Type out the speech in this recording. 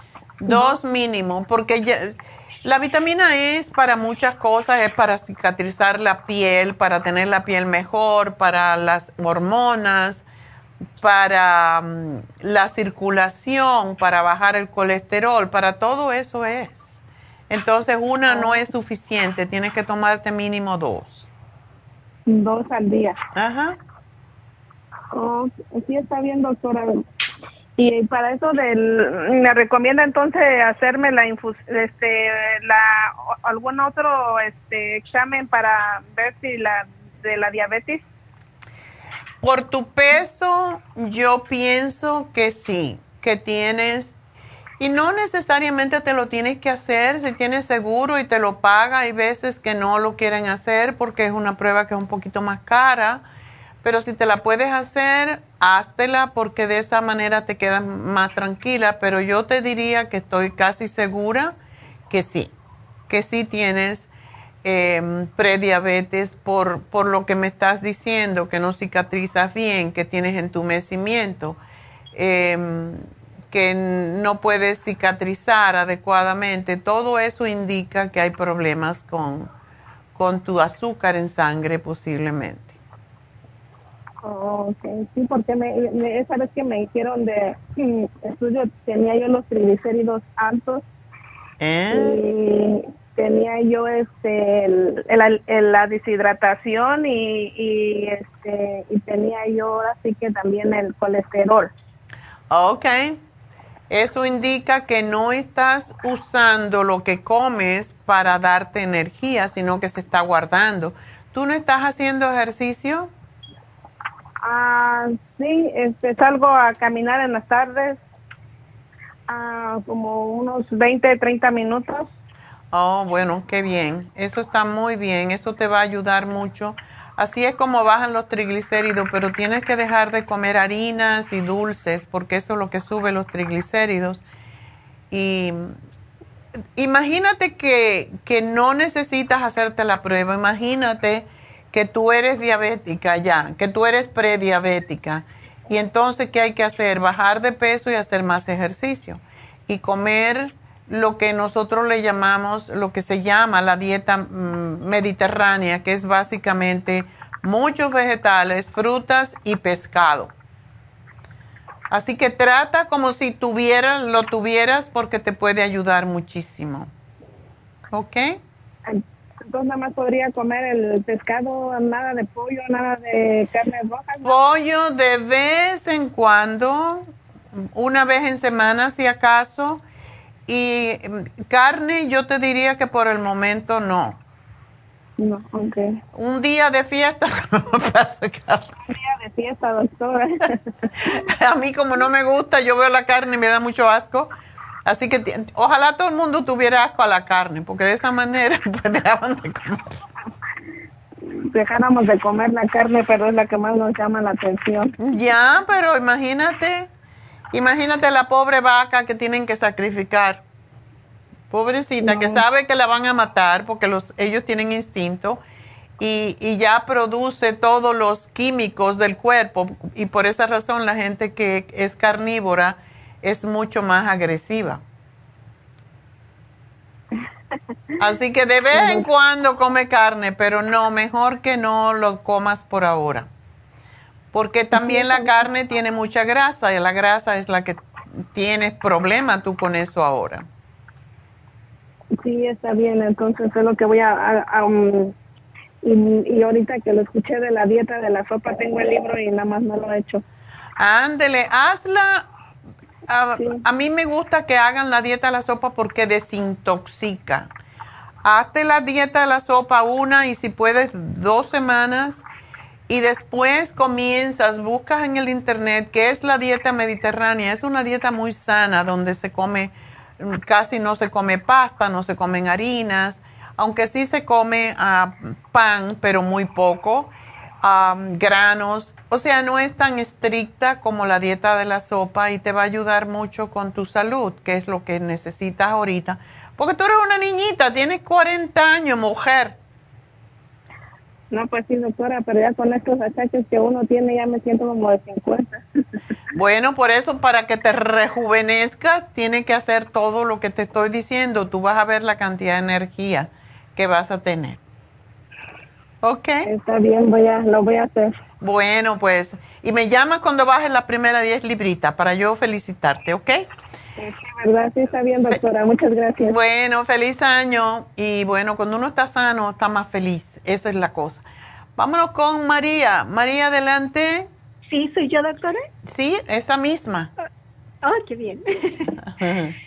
Dos mínimo, porque ya, la vitamina E es para muchas cosas, es para cicatrizar la piel, para tener la piel mejor, para las hormonas, para mm, la circulación, para bajar el colesterol, para todo eso es. Entonces una no es suficiente, tienes que tomarte mínimo dos. Dos al día. Ajá. Oh, sí está bien, doctora. Y para eso del, me recomienda entonces hacerme la infus, este, la, algún otro, este, examen para ver si la, de la diabetes. Por tu peso, yo pienso que sí, que tienes, y no necesariamente te lo tienes que hacer, si tienes seguro y te lo paga, hay veces que no lo quieren hacer porque es una prueba que es un poquito más cara pero si te la puedes hacer, háztela porque de esa manera te quedas más tranquila. Pero yo te diría que estoy casi segura que sí, que sí tienes em, prediabetes por, por lo que me estás diciendo, que no cicatrizas bien, que tienes entumecimiento. Em, que no puedes cicatrizar adecuadamente, todo eso indica que hay problemas con, con tu azúcar en sangre posiblemente. Oh, ok, sí, porque me, esa vez que me hicieron de estudio tenía yo los triglicéridos altos ¿Eh? y tenía yo este el, la deshidratación y, y este y tenía yo así que también el colesterol. Ok. Eso indica que no estás usando lo que comes para darte energía, sino que se está guardando. ¿Tú no estás haciendo ejercicio? Ah, sí, este, salgo a caminar en las tardes, ah, como unos 20, 30 minutos. Oh, bueno, qué bien. Eso está muy bien. Eso te va a ayudar mucho. Así es como bajan los triglicéridos, pero tienes que dejar de comer harinas y dulces porque eso es lo que sube los triglicéridos. Y imagínate que, que no necesitas hacerte la prueba. Imagínate que tú eres diabética ya, que tú eres prediabética. Y entonces, ¿qué hay que hacer? Bajar de peso y hacer más ejercicio. Y comer lo que nosotros le llamamos, lo que se llama la dieta mm, mediterránea, que es básicamente muchos vegetales, frutas y pescado. Así que trata como si tuvieras, lo tuvieras porque te puede ayudar muchísimo. ¿Ok? Entonces nada más podría comer el pescado, nada de pollo, nada de carne roja. Pollo de vez en cuando, una vez en semana si acaso y mm, carne, yo te diría que por el momento no. No, ok. Un día de fiesta, Un día de fiesta, doctora. a mí como no me gusta, yo veo la carne y me da mucho asco. Así que ojalá todo el mundo tuviera asco a la carne, porque de esa manera pues dejaban de comer. Dejáramos de comer la carne, pero es la que más nos llama la atención. Ya, pero imagínate, Imagínate la pobre vaca que tienen que sacrificar. Pobrecita, que sabe que la van a matar porque los, ellos tienen instinto y, y, ya produce todos los químicos del cuerpo y por esa razón la gente que es carnívora es mucho más agresiva. Así que de vez en cuando come carne, pero no, mejor que no lo comas por ahora porque también la carne tiene mucha grasa y la grasa es la que tienes problema tú con eso ahora. Sí, está bien, entonces es lo que voy a... Um, y, ahorita que lo escuché de la dieta de la sopa, tengo el libro y nada más no lo he hecho. Ándele, hazla. A, a mí me gusta que hagan la dieta de la sopa porque desintoxica. Hazte la dieta de la sopa una y si puedes dos semanas y después comienzas, buscas en el internet qué es la dieta mediterránea. Es una dieta muy sana donde se come, casi no se come pasta, no se comen harinas, aunque sí se come ah, pan, pero muy poco, granos. O sea, no es tan estricta como la dieta de la sopa y te va a ayudar mucho con tu salud, que es lo que necesitas ahorita. Porque tú eres una niñita, tienes 40 años, mujer. No, pues sí, doctora, pero ya con estos achaques que uno tiene ya me siento como de 50. Bueno, por eso, para que te rejuvenezcas, tiene que hacer todo lo que te estoy diciendo. Tú vas a ver la cantidad de energía que vas a tener. ¿Ok? Está bien, voy a, lo voy a hacer. Bueno, pues, y me llamas cuando bajes la primera 10 libritas para yo felicitarte, ¿ok? Sí, verdad, sí está bien, doctora. Muchas gracias. Bueno, feliz año. Y bueno, cuando uno está sano, está más feliz. Esa es la cosa. Vámonos con María. María, adelante. Sí, soy yo, doctora. Sí, esa misma. Oh, qué bien.